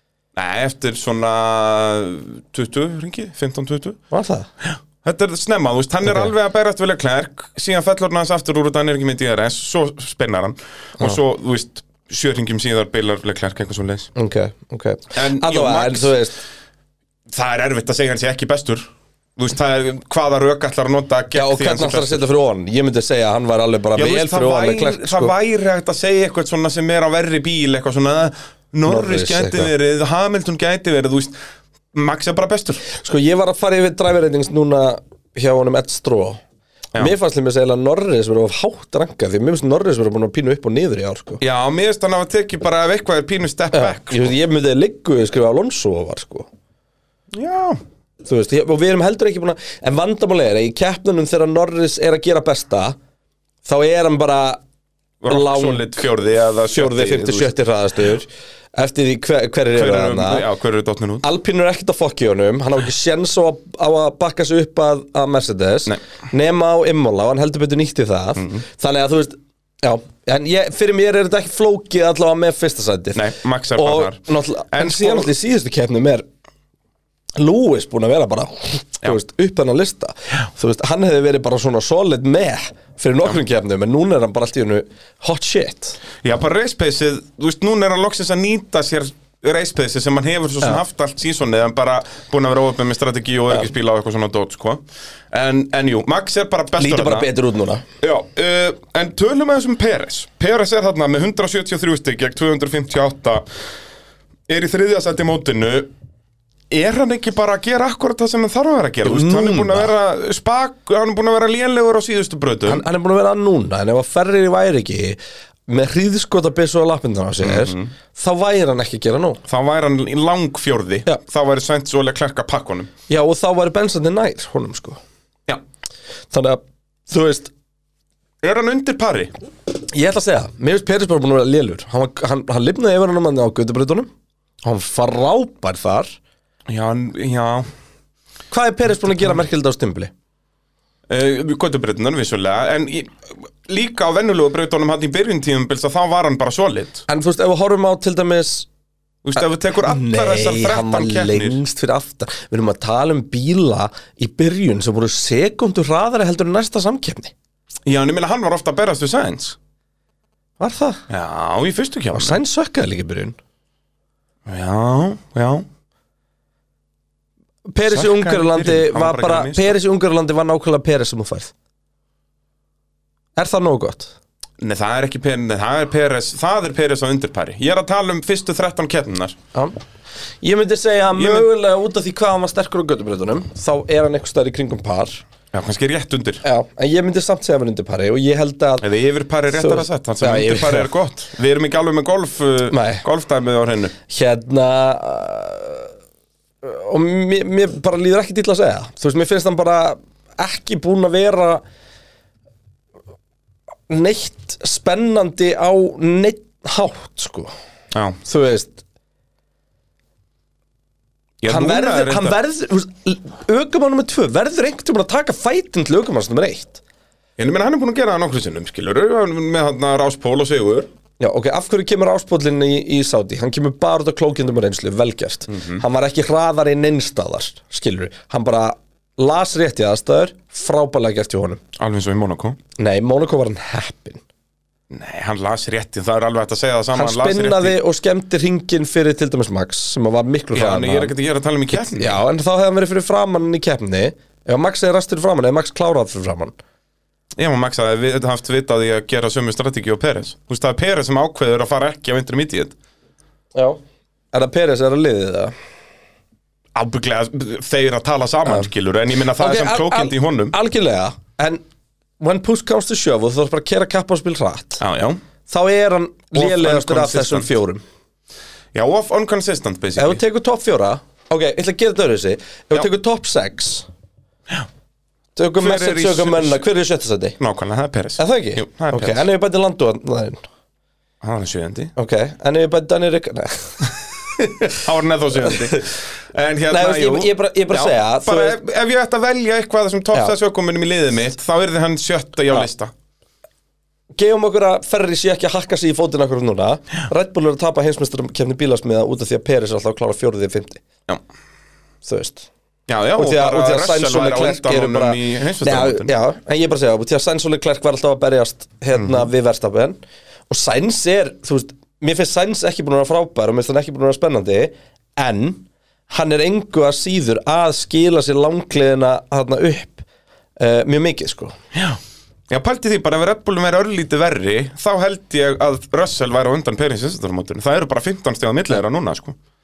Nei, eftir svona 20 ringi, 15-20 Var það? Þetta er snemma, þú veist, hann er Ok. alveg að berast vilja klærk síðan fellur hann aðeins aftur úr út, hann er ekki með DRS svo spennar hann og svo, þú veist, sjöringum síðar bilar vilja klærk eitthvað svo leis Ok, ok En, jú, Allavega, Max- en þú veist Það er erfitt að segja hann sé ekki bestur Þú veist, það er hvaða rauk allar að nota gegn Já, og hvernig því hann sé ætlar að bestur. setja fyrir ofan? Ég myndi segja að hann var alveg bara Já, þú vel veist, það fyrir ofan væri, Leclerc það sko. væri hægt að segja eitthvað svona sem er á verri bíl eitthvað svona, Norris Norris gæti eitthvað. verið Hamilton gæti verið, þú veist Max er bara bestur Sko ég var að fara yfir driver ratings núna hjá honum Ed Stró Já. Mér fannst líka að Norris verið of hátt ranka Því mér finnst Norris verið búin að pínu upp og niður í ár sko. Já, mér finnst hann hafa tekið bara ef eitthvað er pínu step back sko. Ég, veist, ég myndi að liggu skrifa Alonso var sko Já, Þú veist, ég- og við erum heldur ekki búin að En vandamálega er að í keppnunum þegar Norris er að gera besta Þá er hann bara rock Lang- solid fjórði eða fjórði, sjötti, fymti, þú veist. sjötti hraðastugur Eftir því hver, hver er Hver yfir eru, hana já, hver eru dotnir út? Alpín er ekkert að fokki honum Hann á ekki séns á, að- á að bakka sig upp að, að Mercedes Nei. Mhm. Nema á Immola og hann heldur betur nýtti það Þannig að þú veist Já, en ég, fyrir mér er þetta ekki flókið allavega með fyrsta sætið Nei, Max er og bara þar. náttúrulega, En En, síðan sko- náttúrulega í síðustu keppnum er Lewis búin að vera bara þú veist, upp hennar lista Þú veist, hann hefði verið bara svona solid með Fyrir nokkrum keppnum, en núna er hann bara allt í hennu hot shit Já, bara racepaceið, þú veist, núna er hann loksins að nýta sér racepaceið sem hann hefur svo sem haft allt sísonið en bara búin að vera óöfnum með strategi og örgispíla og eitthvað svona dót, sko en, en jú, Max er bara bestur Lítur bara þarna. betur út núna Já, uh, en tölum aðeins um Peres Peres er þarna með 173 stygg gegn 258 er í þriðja sæti í mótinu er hann ekki bara að gera akkurat það sem hann þarf að vera að gera, þú veist, hann er búin að vera spak, hann er búin að vera lélegur á síðustu brötu hann, hann er búin að vera að núna en ef að Ferrari væri ekki með hríðskota byssu á lappindan á sér þá væri hann ekki að gera nú þá væri hann í langfjórði Já. þá væri Sainz og Leclerc að pakka honum já og þá væri bensandi nær honum sko Já. þannig að þú veist Er hann undir pari? ég ætla að segja mér finnst Peris bara búin að vera lélur hann, var- hann, hann lifnaði yfir hann um hann á Götubröðunum hann frábær þar Já, hann- já hvað er Peris búin að gera merkilegt á stimbli uh, Götubreytunar vissulega En í, líka á vennulegu breytunum hann í byrjun tíðumbils að þá var hann bara solid en þú veist ef við horfum á til dæmis Þú veist, ef við tekur allar þessar Nei, hann var 13 keppnir lengst fyrir aftan Við erum að tala um bíla í byrjun sem voru sekundu hraðari heldur en næsta samkeppni Já, en ég meina hann var ofta að berast við Sainz Var það? Já, í fyrstu Og kjána Sainz sökkaði líka í byrjun Já, já Peris í Sökkaði í Ungarlandi byrjun, hann var var bara bara sko. að gera mistök. Peris í Ungarlandi var nákvæmlega Peris sem þú færð Er það nóg gott? Nei, það er ekki Peres, nei, það er Peres, það er Peres á undirpari. Ég er að tala um fyrstu 13 keppnunar. Já Ég myndi segja að Ég mynd- mögulega út af því hvað hann var sterkur á göttubröðunum þá er hann eitthvað stær í kringum par Já, kannski rétt undir. Já, en ég myndi samt segja að hann undir pari og ég held að Eða yfir pari Þú- réttar að sett, þannig Já, að yfir- undir pari er gott. Við erum ekki alveg með golf, uh, Nei. golfdæmið á hreinu. hérna uh, og mér, mér bara líður ekki til að segja það. þú veist, mér finnst hann bara ekki búin að vera neitt spennandi á neitt hátt sko, Já, þú veist Ég hann núna er verður, hann reyndar- verður aukumann nummer 2 verður einhvern tímann að taka fætin til aukumanns nummer 1 Ég meina hann er búin að gera það nokkru sinnum, skilur með hann að Rás Pól og Sigur Já, ok, af hverju kemur áspólinn í, í Saudi? Hann kemur bara út af klókindum og reynslu, velgjast. Mhm. Hann var ekki hraðar í neinstaðar, skilur Hann bara las rétt í aðstæður, frábælega gert hjá honum. Alveg eins og í Monaco Nei, Monaco var hann heppin. Nei, hann las rétti, það er alveg hægt að segja það Hann, saman spinnaði og skemdi ringin fyrir til dæmis Max, sem var miklu Já, hraðar. en en ég er hann. ekkert að gera að tala um í keppni Já, en þá hefði hann verið fyrir framann í keppni. Ef Max er rastur fyrir framann, eða Max klárað fyrir framann. Ég maður maksa að við haft vitað í að gera sömu strategi og Peres Þú veist, það er Peres sem ákveður að fara ekki á intermediate Já. Er það Peres, er það liðið það? Ábygglega þeir að tala saman, skilur En ég minna það Ok, er al- sem klókind al- í honum Algjörlega, en when push comes to shove og þú þarf bara að kera kappa og spil hratt Já, já þá er hann lélegastur af inconsistent. þessum fjórum Já, off unconsistent, ef þú basically tekur topp fjóra ok, ég ætla að gera þetta öðru þessi ef þú Já. tekur topp sex tökum Hver er message, í tökum sjö- mönna hver er í sjötta sæti? Nákvæmlega, það er Peres Er það ekki? Jú, það er ok, Peres en ef ég bæti landu þarinn Hann er sjöðandi ok, en ef ég bæti Danny Rick nei, Hárn er þó sjöðandi En Nei, hérna, þú veist, jú ég- ég er bara- ég er bara að segja, þú bara veist- ef, ef ég ætti að velja eitthvað sem Já. topsa sjökumunum í liðið mitt Þá er þið hann sjötta í á lista gefum okkur að Ferri sé ekki að hakka sig í fótinn okkur núna Red Bull er að tapa heimsmeistarum kemni bílasmiða út af því að Peris er alltaf að klára fjórðið í fymti Já, þú veist já, já og því að, og því að Russell Sainz og væri á Leclerc undan eru bara honum í já, heimsmeistaramótinu. já, en ég er bara að segja og því að Sainz og Leclerc var alltaf að berjast hérna Mhm. við verðstafin og Sainz er, þú veist, mér finnst Sainz ekki búin að vera frábær og mér finnst hann ekki búin að vera spennandi en hann er engu að síður að skila sér langliðina þarna upp uh, mjög mikið sko Já, já pælti því bara ef Red Bullum er örlítið verri Þá held ég að Russell væri á undan Perins heimsmeistaramótinu Það eru bara 15 stegað millera núna, sko